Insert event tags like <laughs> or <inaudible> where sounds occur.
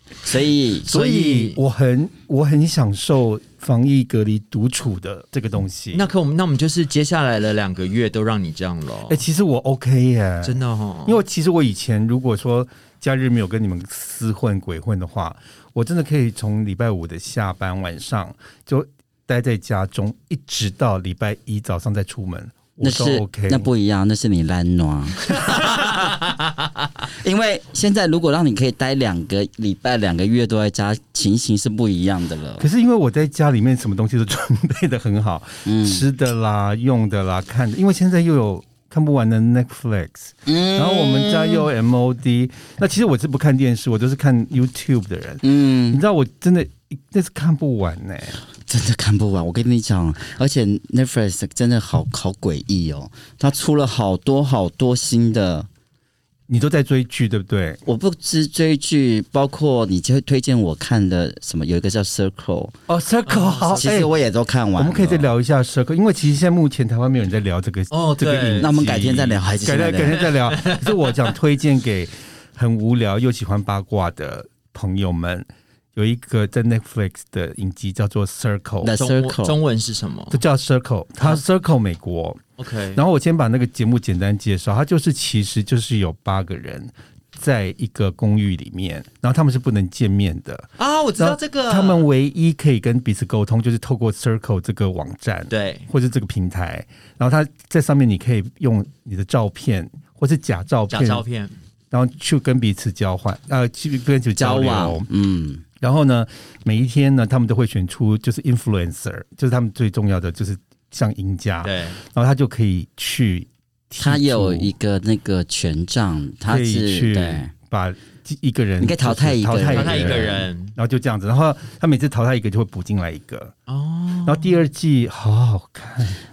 所以所 <laughs> 所以以我很我很享受防疫隔离独处的这个东西。那可我们那我们就是接下来的两个月都让你这样喽哎、，其实我 OK 耶，真的哦，因为其实我以前如果说假日没有跟你们厮混鬼混的话，我真的可以从礼拜五的下班晚上就待在家中，一直到礼拜一早上再出门，我那都是 OK。那不一样，那是你懒 <laughs> 暖。因为现在如果让你可以待两个礼拜、两个月都在家，情形是不一样的了可。是因为我在家里面什么东西都准备的很好，嗯吃的啦、用的啦、看的，因为现在又有看不完的 Netflix，嗯然后我们家又有 MOD，那其实我是不看电视，我都是看 YouTube 的人。你嗯，知道我真的那是看不完呢、真的看不完。我跟你讲，而且 Netflix 真的好好诡异哦，它出了好多好多新的。你都在追剧对不对？我不知追剧，包括你就会推荐我看的什么，有一个叫 Circle，哦，Circle 好，哎其实我也都看完了、我们可以再聊一下 Circle，因为其实现在目前台湾没有人在聊这个哦这个对影集那我们改天再聊还是改现天在改聊天再聊。 <laughs> 可是我想推荐给很无聊又喜欢八卦的朋友们，有一个在 Netflix 的影集叫做 Circle， The 中文 Circle 中文是什么这叫 Circle，它啊 Circle 美国。 ？OK，然后我先把那个节目简单介绍，它就是其实就是有八个人。在一个公寓里面，然后他们是不能见面的。啊，我知然道后这个，他们唯一可以跟彼此沟通，就是透过 Circle 这个网站。对或是这个平台，然后它在上面你可以用你的照片或是假照假片，照片，然后去跟彼此交换，呃，去跟彼此交交流。往，嗯，然后呢，每一天呢，他们都会选出就是 influencer，就是他们最重要的就是像赢家，然对，后他就可以去剔除，他有一个那个权杖，他可以是去对，把一个人你可以淘汰一个就是人淘淘汰汰一一个个人。人然后就这样子，然后他每次淘汰一个就会补进来一个，哦然，后第二季好好看，